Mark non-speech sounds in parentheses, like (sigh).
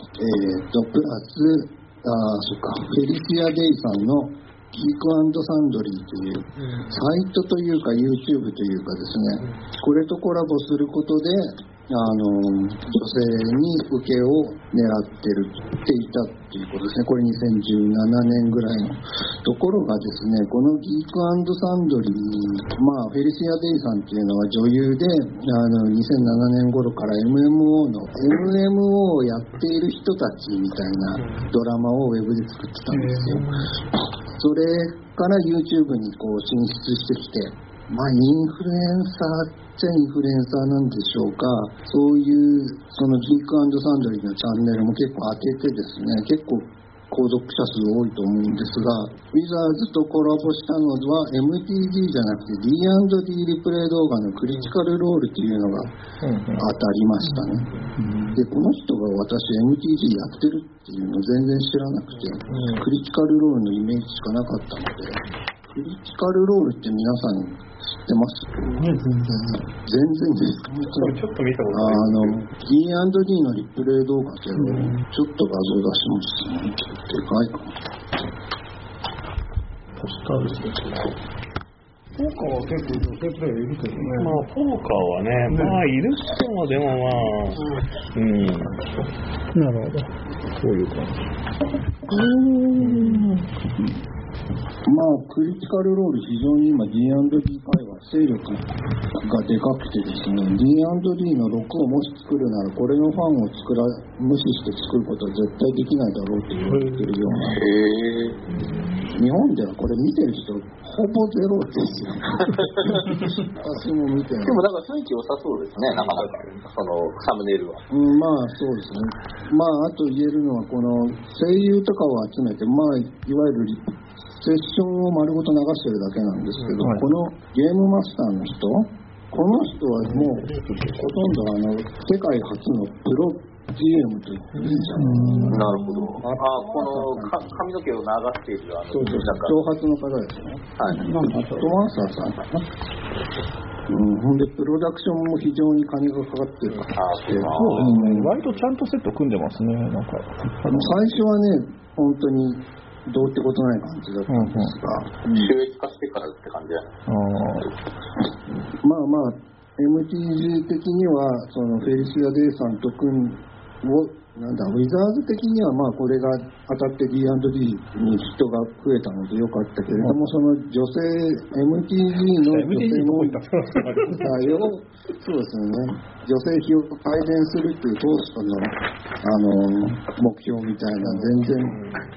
えっ、と、プラス、あーそっか、フェリシア・デイさんのギークサンドリーという、サイトというか YouTube というかですね、これとコラボすることで、あの、女性に受けを狙ってるっていたっていうことですね。これ2017年ぐらいのところがですね、このギークサンドリー、まあ、フェリシア・デイさんっていうのは女優で、あの、2007年頃から MMO の、MMO をやっている人たちみたいなドラマをウェブで作ってたんですよ。それから YouTube にこう進出してきて、まあ、インフルエンサーっちゃインフルエンサーなんでしょうか、そういう、そのギークサンドリーのチャンネルも結構当ててですね、結構購読者数多いと思うんですが、ウィザーズとコラボしたのは MTG じゃなくて D&D リプレイ動画のクリティカルロールっていうのが当たりましたね。で、この人が私 MTG やってるっていうの全然知らなくて、クリティカルロールのイメージしかなかったので、クリティカルロールって皆さん知ってます全然ですかちょっと見たことあない。の、D&D のリプレイ動画けど、ちょっと画像出しますね。でかいかな。ポスターですね。効果は結構女性プレイヤーいるけどね。まあ、ポーカーはね、まあ、いる人はでもまあ、うん、なるほど。こういう感まあ、クリティカルロール、非常に今 D&D 界は勢力がでかくてですね、D&D の6をもし作るなら、これのファンを作ら、無視して作ることは絶対できないだろうと言われてるような。へ日本ではこれ見てる人、ほぼゼロですよ。私も見てないで。もなんか雰囲気良さそうですね、なかなか。その、サムネイルは。うん、まあそうですね。まああと言えるのはこの声優とかを集めて、まあいわゆるリセッションを丸ごと流してるだけなんですけど、はいこのゲームマスターの人、この人はもうほとんどあの世界初のプロ GM と言っていいんじゃないなるほど。あ、このか髪の毛を流している、あの、そうそ長髪の方ですね。はい。なんかトマンサーさんかな。うん、ほんでプロダクションも非常に金がかかってるあ、そうか。うん割とちゃんとセット組んでますね、なんか。最初はね、本当にどうってことない感じだったんですが、収益化してからって感じまあまあ、MTG 的には、そのフェリシア・デイさんと組んを、なんだ、ウィザーズ的には、まあこれが当たって D&D に人が増えたのでよかったけれども、その女性、MTG の女性問題 (laughs) を、そうですよね、女性費を改善するっていう当初の、あの、目標みたいな、全然、